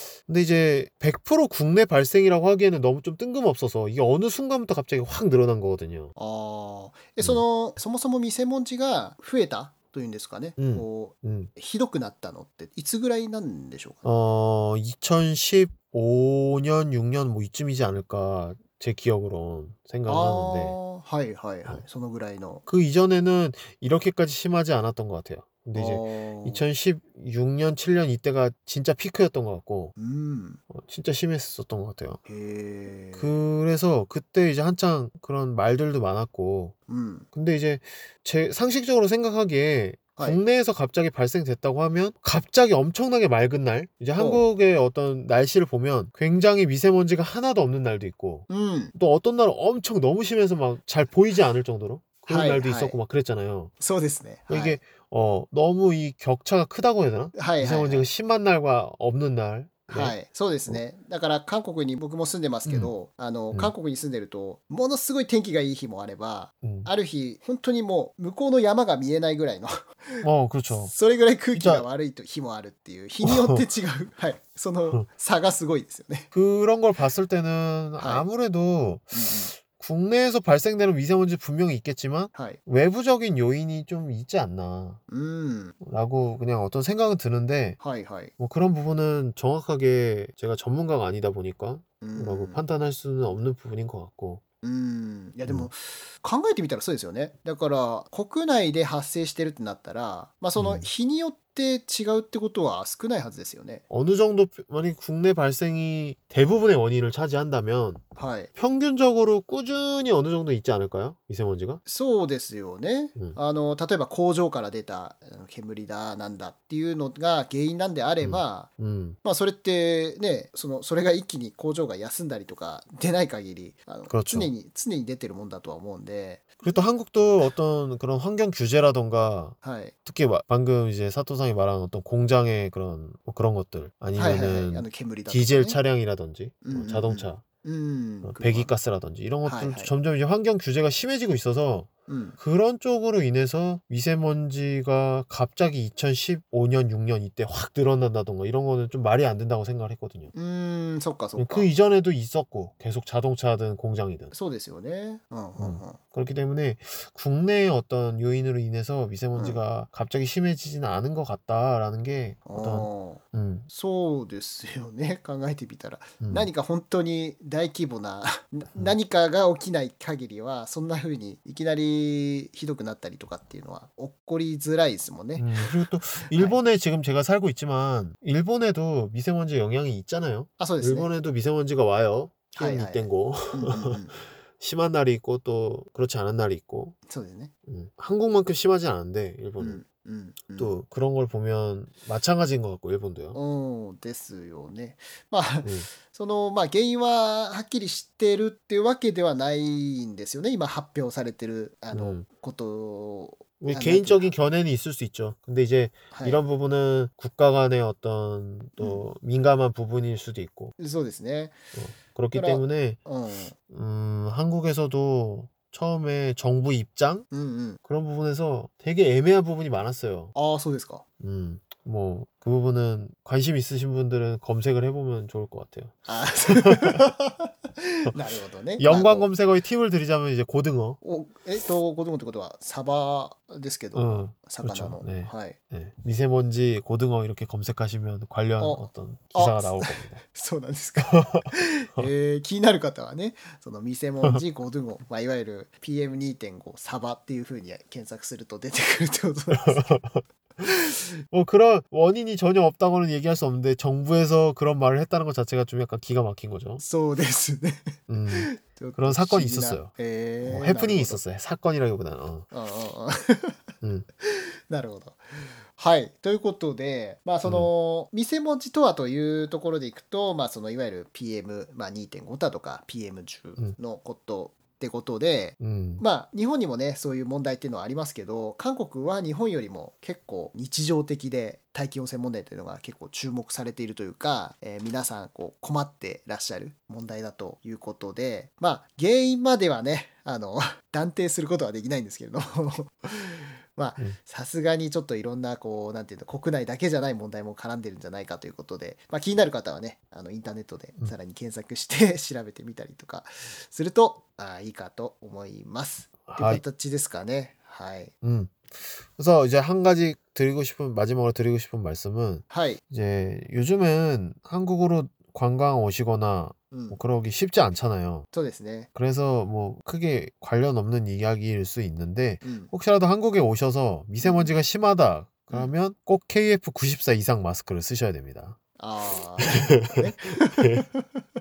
근데 이제 100% 국내 발생이라고 하기에는 너무 좀 뜬금없어서 이게 어느 순간부터 갑자기 확 늘어난 거거든요. ああ。え、その、そもそも見せ文字が増えたというんですかね。うんこ 음. う、ひどくなったのって、いつぐらいなんでしょうか、ね、 어, 2015년, 6년 뭐 이쯤이지 않을까 제 기억으로 あ 생각하는데 あ、はいはいはうい。そのぐらいの。 그 이전에는 이렇게까지 심하지 않았던 것 같아요. あ 근데 이제 ー 2016년, 7년 이때가 진짜 피크였던 것 같고 うん。 어, 진짜 심했었던 것 같아요. へえ。 그래서 그때 이제 한창 그런 말들도 많았고 うん。 근데 이제 제 상식적으로 생각하기에 하이. 국내에서 갑자기 발생됐다고 하면 갑자기 엄청나게 맑은 어. 날 이제 한국의 어떤 날씨를 보면 굉장히 미세먼지가 하나도 없는 날도 있고 うん。 또 어떤 날은 엄청 너무 심해서 막 잘 보이지 않을 정도로 그런 하이, 날도 하이. 있었고 막 그랬잖아요. そうですね。 그러니까 はい 이게 어 너무 이 격차가 크다고 해야 되나? はいはい、はい 미세먼지가 심한 날과 없는 날. 네. はい、そうですね。だから韓国に僕も住んでますけど、あのうん韓国に住んでるとものすごい天気がいい日もあれば、 음. ある日本当にもう向こうの山が見えないぐらいの、 어 그렇죠. それぐらい空気じゃがあ悪いと日もあるっていう日によって違う、はい、その差がすごいですよね。 그런 걸 봤을 때는 하이. 아무래도 음, 음. 국내에서 발생되는 미세먼지 분명히 있겠지만 はい、 외부적인 요인이 좀 있지 않나라고 うん、 그냥 어떤 생각은 드는데 はいはい。 뭐 그런 부분은 정확하게 제가 전문가가 아니다 보니까 うん、 뭐라고 판단할 수는 없는 부분인 것 같고 うんいやでうんも考えてみたらそうですよねだから国内で発生してるってなったら、まあ、そうんの日によって違うってことは少ないはずですよね。 어느 정도 만약 국내 발생이 대부분의 원인을 차지한다면 はい、 평균적으로 꾸준히 어느 정도 있지 않을까요 미세먼지가? そうですよね、うんあの例えば工場から出たあの煙だなんだっていうのが原因なんであれば、 음, まあ、それってねそのそれが一気に工場が休んだりとか出ない限りあの 그렇죠 常に常に出てるもんだとは思うんで、 그리고 또 한국도 어떤 그런 환경 규제라던가 はい 특히 마- 방금 이제 사토 선상이 말하는 어떤 공장의 그런 뭐 그런 것들 はいはいはい、 아니면은 あの煙だとかね 디젤 차량이라든지 뭐 음, 음, 자동차 うん 어, 車 배기가스라든지 이런 것들 하이, 하이. 점점 이제 환경 규제가 심해지고 있어서 うん、 그런 쪽으로 인해서 미세먼지가 갑자기 2015년 6년 이때 확 늘어난다던가 이런 거는 좀 말이 안 된다고 생각을 했거든요. うーんそっかそっか 그 이전에도 있었고 계속 자동차든 공장이든 そうですよねうんうんうん 그렇기 때문에 국내의 어떤 요인으로 인해서 음. 미세먼지가 갑자기 심해지지는 않은 것 같다라는 게 あ 어떤 ー 음, そうですよね 考えてみたら 음. 何か本当に大規模なな何かが起きない限りはそんな風にいきなりひどくなったりとかっていうのは起こりづらいですもんね。 음, 그리고 또 일본에 지금 제가 살고 있지만 일본에도 미세먼지 영향이 있잖아요. あそうですね。 일본에도 미세먼지가 와요. 기온이 하이, 하이. 땡고 うんうんうん 심한 날이 있고 또 그렇지 않은 날이 있고 そうですね。 음, 한국만큼 심하지 않은데 う 일본은 んうんうん 또 그런 걸 보면 마찬가지인 것 같고 어, 일본도요. うんですよね。まあ、 음. その、まあ、原因ははっきりしてるっていうわけではないんですよね。今発表されてる、あの、 음. ことを。 우리 아, 예. 개인적인 견해는 있을 수 있죠. 근데 이제 はい、 이런 부분은 국가 간의 어떤 또 민감한 부분일 수도 있고 そうですね。 그렇기 그럼- 때문에 うん。 음, 한국에서도 처음에 정부 입장 うんうん。 그런 부분에서 되게 애매한 부분이 많았어요. ああ、そうですか。 음, 뭐 그 부분은 관심 있으신 분들은 검색을 해보면 좋을 것 같아요. あ なるほどね。 연관 まあ 검색어의 팁을 드리자면 이제 고등어. おえっと、子供ってことは、サバですけど、 어, 魚の、 그렇죠ねはい。 네. 미세먼지 고등어 이렇게 검색하시면 관련 어. 어, 떤 기사가 어. 나올 겁니다. そうなんです か。えー気になる方はね、そのミセモンジゴドゥゴ、まあ、いわゆる PM2.5 サバっていうふうに検索すると出てくるってことなんです。 뭐 그런 원인이 전혀 없다고는 얘기할 수 없는데 정부에서 그런 말을 했다는 것 자체가 좀 약간 기가 막힌 거죠. そうですね。 음, ちょっと 그런사건이 不思議な 있었어요 え 뭐 ーなるほ 해프닝이 ど 있었어요. 사건이라기보다는. 어. ああああ 음. なるほど。はい。ということで、まあ、その、見せ文字とはというところでいくと、まあ、その、いわゆる PM、まあ、2.5だとか、PM10 のことってことで、 음. まあ、日本にもね、そういう問題っていうのはありますけど、韓国は日本よりも結構日常的で大気汚染問題っていうのが結構注目されているというか、えー皆さんこう困ってらっしゃる問題だということで、まあ、原因まではね、あの、 断定することはできないんですけれども、 まあうん、さすがにちょっといろんな、こう、なんていうの、国内だけじゃない問題も絡んでるんじゃないかということで、まあ、気になる方はね、あの、インターネットでさらに検索して 調べてみたりとかすると、あーいいかと思います。っていう 하이. 形ですかね。はい。 아, 음. 그래서 이제 한 가지 드리고 싶은 마지막으로 드리고 싶은 말씀은 はい。 이제 요즘은 한국으로 관광 오시거나 うん 뭐 。 그러기 쉽지 않잖아요. そうですね。 그래서 뭐 크게 관련 없는 이야기일 수 있는데 うん。 혹시라도 한국에 오셔서 미세먼지가 심하다 그러면 꼭 KF94 이상 마스크를 쓰셔야 됩니다. あ あ、ね